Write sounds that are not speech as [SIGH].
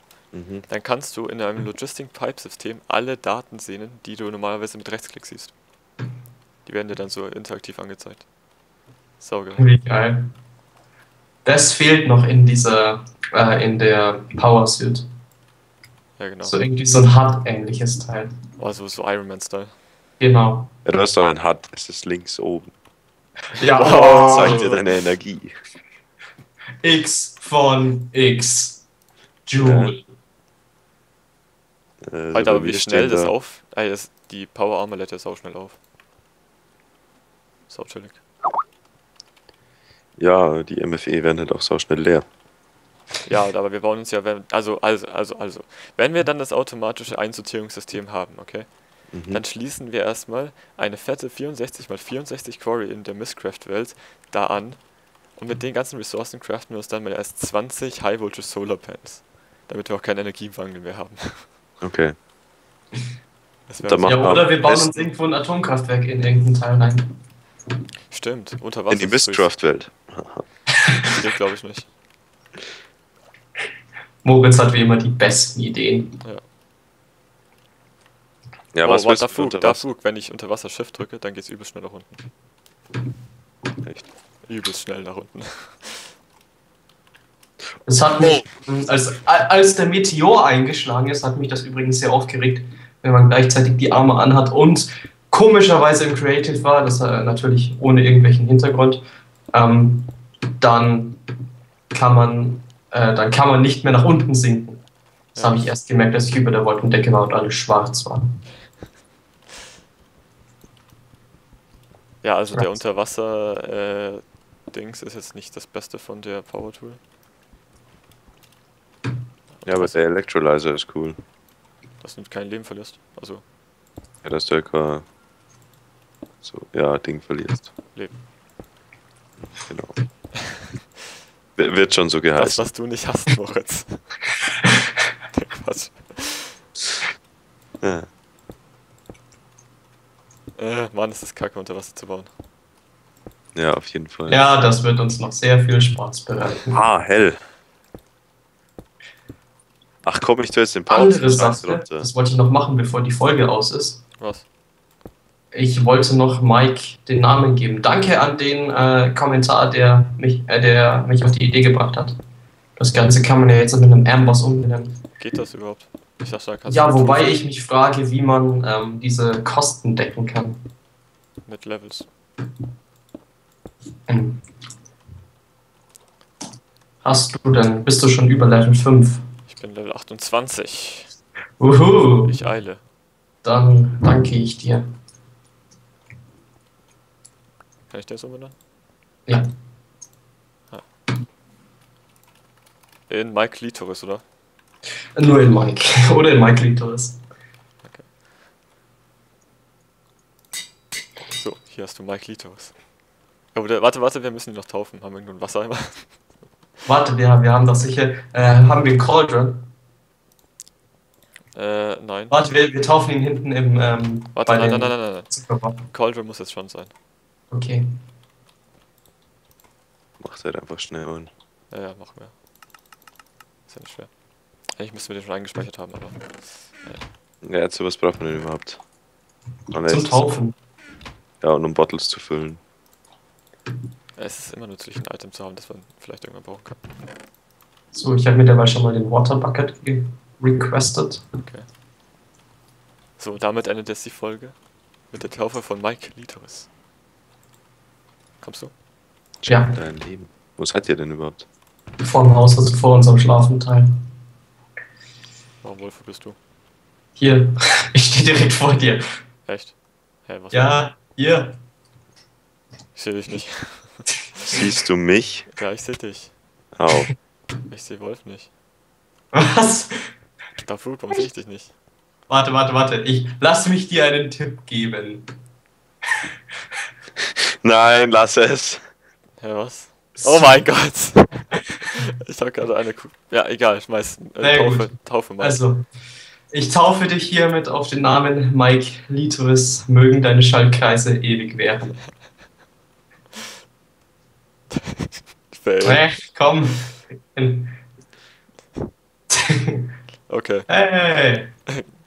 Mhm. dann kannst du in einem Logistic Pipe System alle Daten sehen, die du normalerweise mit Rechtsklick siehst. Die werden dir dann so interaktiv angezeigt. Saugeil. Wie geil. Das fehlt noch in dieser, äh, in der Power Suit. Ja, genau. So irgendwie so ein HUD-ähnliches Teil. Also so Iron Man Style. Genau. Ja, du hast doch ein HUD, es ist links oben. Ja, Oh. Zeigt dir deine Energie. X von X. Joule. Äh, Alter, aber wie schnell das da- auf. Ey, das, die Power Armor lädt ja sau schnell auf. Sau chillig. Ja, die MFE werden halt auch so schnell leer. Ja, aber wir bauen uns ja, wenn, also, also, also, also, wenn wir dann das automatische Einsortierungssystem haben, okay, Mhm. dann schließen wir erstmal eine fette 64 x 64 Quarry in der Mistcraft-Welt da an und mit den ganzen Ressourcen craften wir uns dann mal erst 20 High Voltage Solar Panels, damit wir auch keinen Energiemangel mehr haben. [LAUGHS] Okay. Das Ja, oder wir bauen uns irgendwo ein Atomkraftwerk in irgendeinen Teil rein. Stimmt, unter Wasser. In die Mistcraft-Welt. [LAUGHS] Geht, glaube ich nicht. Moritz hat wie immer die besten Ideen. Ja, oh, was du fuck, unter da fuck, wenn ich unter Wasser Shift drücke, dann geht's übelst schnell nach unten. Echt? Übelst schnell nach unten. Es hat mich, als, als der Meteor eingeschlagen ist, hat mich das übrigens sehr aufgeregt, wenn man gleichzeitig die Arme anhat und komischerweise im Creative war, das äh, natürlich ohne irgendwelchen Hintergrund, ähm, dann kann man äh, dann kann man nicht mehr nach unten sinken. Das Ja. habe ich erst gemerkt, als ich über der Wolkendecke war und alles schwarz war. Ja, also der. Unterwasser-Dings ist jetzt nicht das Beste von der Power Tool. Ja, aber der Electrolyzer ist cool. Dass du kein Leben verlierst. Also, Ja, dass du kein so, ja, Ding verlierst. Leben. Genau. W- Wird schon so das, geheißen. was du nicht hast, Moritz. [LAUGHS] Der Quatsch. Ja. Äh, Mann, ist das kacke, unter Wasser zu bauen. ja, auf jeden Fall. Ja, das wird uns noch sehr viel Spaß bereiten. Ah, hell. Ach komm, ich tue jetzt den Andere Pause Sache, das wollte ich noch machen, bevor die Folge aus ist. Was? Ich wollte noch Mike den Namen geben. Danke an den äh, Kommentar, der mich, äh, der mich auf die Idee gebracht hat. Das Ganze kann man ja jetzt mit einem Amboss umbenennen. Geht das überhaupt? Ich dachte, da kannst Ja, wobei ich mich frage, wie man ähm, diese Kosten decken kann. mit Levels. Hm. Hast du denn, bist du schon über Level 5? Ich bin Level 28. Uhu, Ich eile. dann danke ich dir. Kann ich das umbenennen? Ja, In Mike Litoris, oder? nur in Mike. [LAUGHS] Oder in Mike Litoris. So, hier hast du Mike Litoris. Oh, warte, warte, wir müssen ihn noch taufen. Haben wir irgendeinen Wassereimer? [LAUGHS] Warte, wir, wir haben doch sicher, äh, haben wir Cauldron? äh, nein. Warte, wir, wir taufen ihn hinten im, ähm, Warte, bei nein, nein, nein, nein, nein. Cauldron muss jetzt schon sein. Okay. Macht halt einfach schnell und. Ja, ja, machen wir. Ist ja nicht schwer. Eigentlich müssten wir den schon eingespeichert haben, aber. Ja, jetzt sowas braucht man denn überhaupt. Und Zum Taufen. Ja, und um Bottles zu füllen. Es ist immer nützlich, ein Item zu haben, das man vielleicht irgendwann brauchen kann. So, ich habe mir dabei schon mal den Water Bucket requested. Okay. So, damit endet jetzt die Folge. Mit der Taufe von Mike Litoris. Kommst du? Ja. Dein Leben. Wo seid ihr denn überhaupt? Vor dem Haus, also vor unserem Schlafenteil. Warum Wolf bist du? Hier, [LAUGHS] ich stehe direkt vor dir. Echt? Hä, was? Ja, hier. Ich sehe dich nicht. [LAUGHS] Siehst du mich? Ja, ich sehe dich. Au. Ich sehe Wolf nicht. Was? Da Fruit, warum sehe ich dich nicht? Warte, warte, warte. Ich lass mich dir einen Tipp geben. Nein, lass es. Hä, was? Oh mein Gott! [LAUGHS] Ich hab gerade eine Kuh. Ja, egal, schmeiß. Äh, Na ja, Taufe, gut. Taufe mal. Also, ich taufe dich hiermit auf den Namen Mike Litoris. Mögen deine Schaltkreise ewig werden. [LAUGHS] Fail. Äh, komm. Okay. [LAUGHS] Hey.